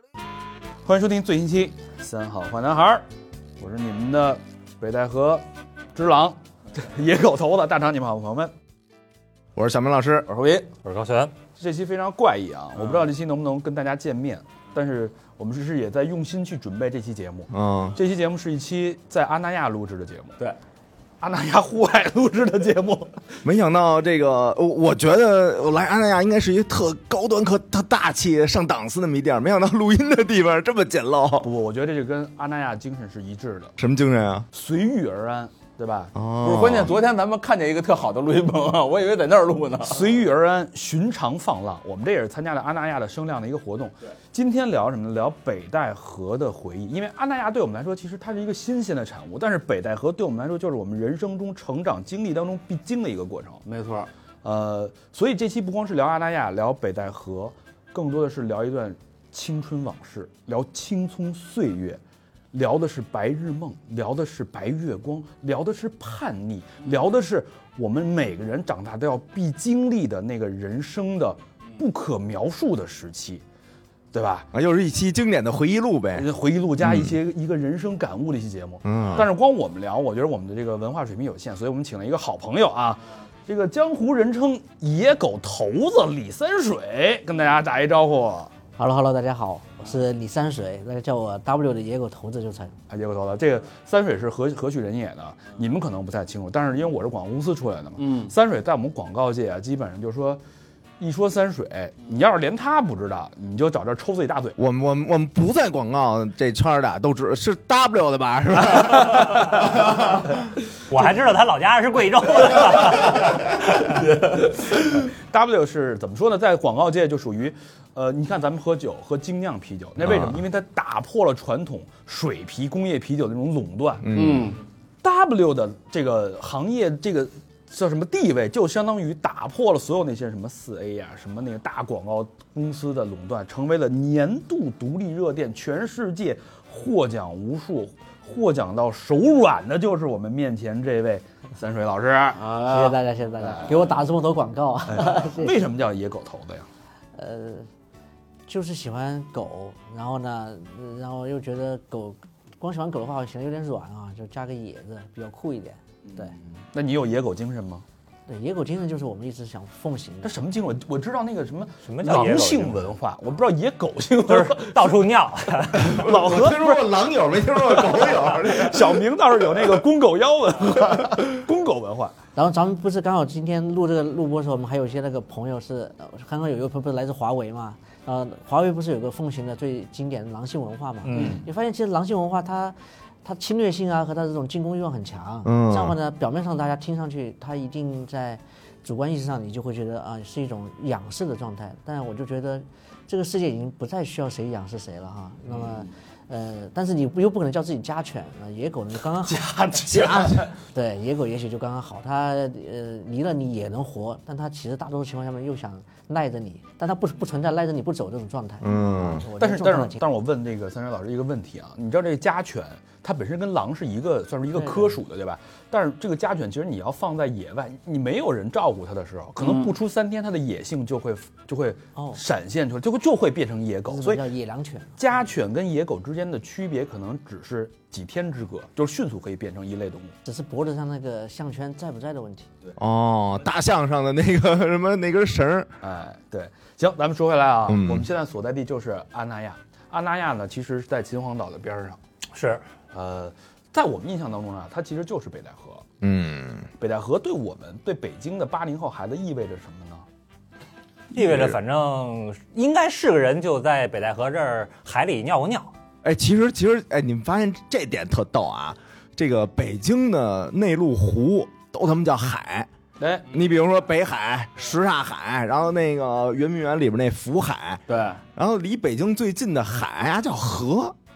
欢迎收听最新期《三好坏男孩儿》，我是你们的北戴河之狼， 野狗头子大肠，你们好朋友们，我是小明老师，我是侯爷。我是高璇，这期非常怪异啊，我不知道这期能不能跟大家见面，但是我们其实也在用心去准备这期节目。嗯，这期节目是一期在阿那亚录制的节目，对，阿那亚户外录制的节目，没想到这个，我我觉得我来阿那亚应该是一个特高端、可特大气、上档次那么一地儿，没想到录音的地方这么简陋。不，我觉得这就跟阿那亚精神是一致的，什么精神啊？随遇而安，对吧？哦，不是，关键昨天咱们看见一个特好的录音棚啊，我以为在那儿录呢。随遇而安，寻常放浪。我们这也是参加了阿那亚的声量的一个活动。今天聊什么呢？聊北戴河的回忆，因为阿那亚对我们来说，其实它是一个新鲜的产物，但是北戴河对我们来说，就是我们人生中成长经历当中必经的一个过程。没错，呃，所以这期不光是聊阿那亚，聊北戴河，更多的是聊一段青春往事，聊青葱岁月，聊的是白日梦，聊的是白月光，聊的是叛逆，聊的是我们每个人长大都要必经历的那个人生的不可描述的时期，对吧？啊，又是一期经典的回忆录呗。回忆录加一些一个人生感悟的一期节目。嗯但是光我们聊，我觉得我们的这个文化水平有限，所以我们请了一个好朋友啊，这个江湖人称野狗头子李三水，跟大家打一招呼。啊， Hello Hello，大家好，我是李山水，大家叫我 W 的野狗头子就成。啊野狗头子，这个三水是何何许人也呢？你们可能不太清楚，但是因为我是广告公司出来的嘛，嗯，三水在我们广告界啊，基本上就是说，一说三水，你要是连他不知道，你就找这儿抽自己大嘴巴。我们我们我们不在广告这圈儿的，都知是 W 的吧？是 吧？ 我还知道他老家是贵州的。 W 是怎么说呢？在广告界就属于，呃，你看咱们喝酒喝精酿啤酒，那为什么？因为它打破了传统水啤工业啤酒的那种垄断。嗯， W 的这个行业这个叫什么地位，就相当于打破了所有那些什么四 A 呀、什么那个大广告公司的垄断，成为了年度独立热电，全世界获奖无数，获奖到手软的就是我们面前这位三水老师。 谢谢大家，谢谢大家，给我打这么多广告， 谢谢。为什么叫野狗头子呀？呃，就是喜欢狗，然后呢，呃然后又觉得狗，光喜欢狗的话显得有点软啊，就加个野字比较酷一点。对，那你有野狗精神吗？对，野狗精神就是我们一直想奉行这的。什么精神？我我知道那个什么什么叫野狼狗性文化，我不知道野狗性就文是化。 到处尿，老我何听说过狼友，没听说过狗友。 这个小明倒是有那个公狗腰文 化，公狗 文化。然后咱们不是刚好今天录这个录播的时候，我们还有一些那个朋友是，呃刚刚有一个朋友不是来自华为嘛，呃，华为不是有个奉行的最经典的狼性文化嘛？嗯，你发现其实狼性文化它它侵略性啊和它这种进攻欲望很强，嗯这样的话呢，表面上大家听上去它一定在主观意识上你就会觉得啊、是一种仰视的状态，但我就觉得这个世界已经不再需要谁仰视谁了哈，那么。呃，但是你不又不可能叫自己家犬啊，野狗呢就刚刚好，家对野狗也许就刚刚好，它呃离了你也能活，但它其实大多数情况下面又想赖着你，但它不不存在赖着你不走这种状态。啊嗯，我觉得但是这种但状是态但是我问那个三水老师一个问题啊，你知道这个家犬它本身跟狼是一个算是一个对科属的对吧？嗯但是这个家犬其实你要放在野外，你没有人照顾它的时候，可能不出三天它的野性就会就会哦嗯闪现出来，就会就会变成野狗。挺所以叫野狼犬，家犬跟野狗之间的区别可能只是几天之隔，就是迅速可以变成一类动物。只是脖子上那个项圈在不在的问题。哦，大象上的那个什么那根绳儿，哎，对，行，咱们说回来啊，嗯我们现在所在地就是阿那亚。阿那亚呢，其实是在秦皇岛的边儿上。是呃，在我们印象当中呢，啊它其实就是北戴河。嗯，北戴河对我们对北京的八零后孩子意味着什么呢？意味着反正应该是个人就在北戴河这儿海里尿过尿。哎，其实其实哎，你们发现这点特逗啊！这个北京的内陆湖都他妈叫海，哎，你比如说北海、什刹海，然后那个圆明园里边那福海，对，然后离北京最近的海呀、叫河，